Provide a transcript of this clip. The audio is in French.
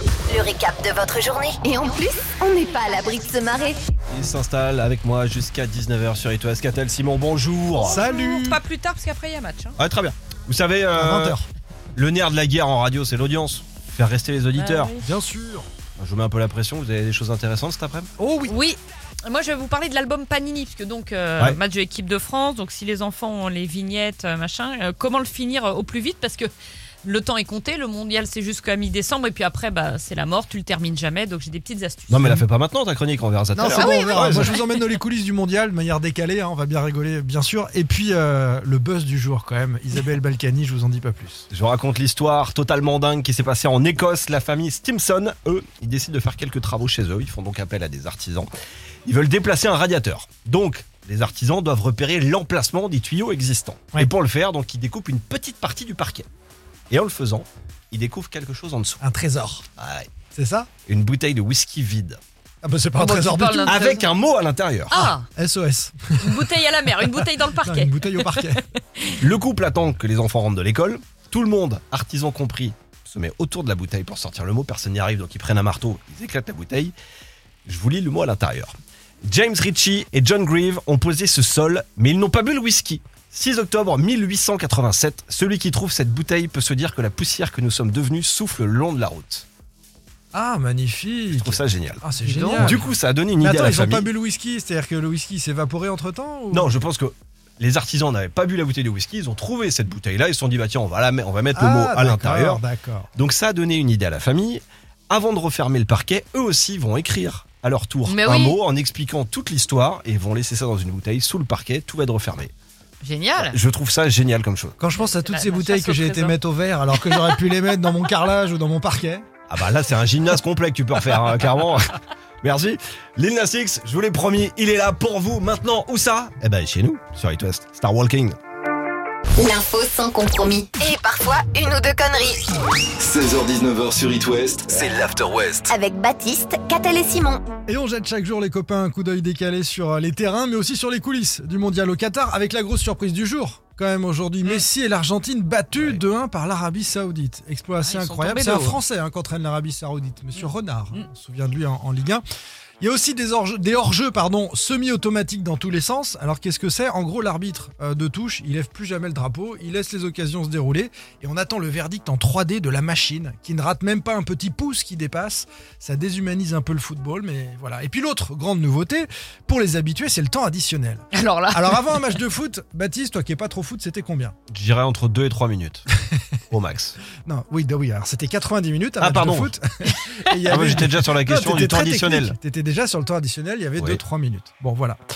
Le récap de votre journée. Et en plus, on n'est pas à l'abri de se marrer. Il s'installe avec moi jusqu'à 19h sur It West. Catel Simon, bonjour. Salut Pas plus tard parce qu'après il y a match. hein. Ouais, très bien. Vous savez, euh, À 20h. le nerf de la guerre en radio, c'est l'audience. Faire rester Bah les auditeurs. Ah oui. Bien sûr. Je vous mets un peu la pression, vous avez des choses intéressantes cet après-midi Oh oui. Oui. Moi je vais vous parler de l'album Panini parce que donc euh, Ouais. match de l'équipe de France. Donc si les enfants ont les vignettes euh, machin, euh, comment le finir euh, au plus vite parce que le temps est compté. Le mondial c'est jusqu'à mi-décembre et puis après bah c'est la mort. Tu le termines jamais. Donc j'ai des petites astuces. Ah Non, mais la fais pas maintenant ta chronique, on verra ça tout à Mmh. Non, l'heure. c'est bon, oui, on verra. Moi, je vous emmène dans les coulisses du mondial de manière décalée. hein, on va bien rigoler, bien sûr. Et puis, euh, le buzz du jour, quand même. Isabelle Balkany, je vous en dis pas plus. Je vous raconte l'histoire totalement dingue qui s'est passée en Écosse. La famille Stimson, eux, ils décident de faire quelques travaux chez eux. Ils font donc appel à des artisans. Ils veulent déplacer un radiateur. Donc, les artisans doivent repérer l'emplacement des tuyaux existants. Ouais. Et pour le faire, donc, ils découpent une petite partie du parquet. Et en le faisant, ils découvrent quelque chose en dessous. Un trésor. Ouais. C'est ça Une bouteille de whisky vide. Ah, bah, c'est pas un Moi, tu trésor du parles tout. d'un- Avec un mot à l'intérieur. Ah, SOS. une bouteille à la mer, une bouteille dans le Non, parquet. une bouteille au parquet. Le couple attend que les enfants rentrent de l'école. Tout le monde, artisan compris, se met autour de la bouteille pour sortir le mot. Personne n'y arrive, donc ils prennent un marteau, ils éclatent la bouteille. Je vous lis le mot à l'intérieur. James Ritchie et John Grieve ont posé ce sol, mais ils n'ont pas bu le whisky. 6 octobre 1887, celui qui trouve cette bouteille peut se dire que la poussière que nous sommes devenus souffle le long de la route. Ah, magnifique. Je trouve ça génial. Ah, c'est Dis donc. génial. Du coup, ça a donné une Mais idée attends, à la ils ont famille. pas bu le whisky. C'est-à-dire que le whisky s'est évaporé entre temps Non, je pense que les artisans n'avaient pas bu la bouteille de whisky, ils ont trouvé cette bouteille-là, ils se sont dit, bah tiens, on va, la met- on va mettre le Ah, mot à l'intérieur. D'accord. Donc ça a donné une idée à la famille. Avant de refermer le parquet, eux aussi vont écrire à leur tour Mais un oui. mot en expliquant toute l'histoire et vont laisser ça dans une bouteille sous le parquet, tout va être refermé. Génial. Je trouve ça génial comme chose. Quand je pense à toutes la- ces la bouteilles chasse que bah, au j'ai été trésor. mettre au verre alors que j'aurais pu les mettre dans mon carrelage ou dans mon parquet. Ah bah là c'est un gymnase complet que tu peux refaire, hein, clairement. Merci. Lil Nas X, je vous l'ai promis, il est là pour vous maintenant. Où ça Eh ben chez nous, sur It West, Star Walking. L'info sans compromis. Et parfois, une ou deux conneries. 16h-19h sur It West, c'est l'After West. Avec Baptiste, Catel et Simon. Et on jette chaque jour, les copains, un coup d'œil décalé sur euh, les terrains, mais aussi sur les coulisses du mondial au Qatar, avec la grosse surprise du jour. Quand même, Mm. aujourd'hui, Messi et l'Argentine battus 2-1 par l'Arabie Saoudite. Exploit assez Ah, ils sont incroyable. tombés C'est de un haut. Mm. Français hein, qu'entraîne l'Arabie Saoudite, Monsieur Renard. hein, on se souvient de lui en, en Ligue 1. Il y a aussi des hors-jeux des hors-jeux, pardon, semi-automatiques dans tous les sens. Alors qu'est-ce que c'est En gros, l'arbitre euh, de touche, il lève plus jamais le drapeau, il laisse les occasions se dérouler et on attend le verdict en 3D de la machine qui ne rate même pas un petit pouce qui dépasse. Ça déshumanise un peu le football, mais voilà. Et puis l'autre grande nouveauté, pour les habitués, c'est le temps additionnel. Alors là, Alors avant un match de foot, Baptiste, toi qui n'es pas trop foot, c'était combien Je dirais entre 2 et 3 minutes. Au max. Non, oui, bah oui, alors c'était 90 minutes, un Ah, match pardon. de foot. Et il y Ah ouais, avait- J'étais déjà sur la Non, question t'étais du temps très additionnel. technique. T'étais déjà sur le temps additionnel, il y avait Oui. 2-3 minutes. Bon, voilà.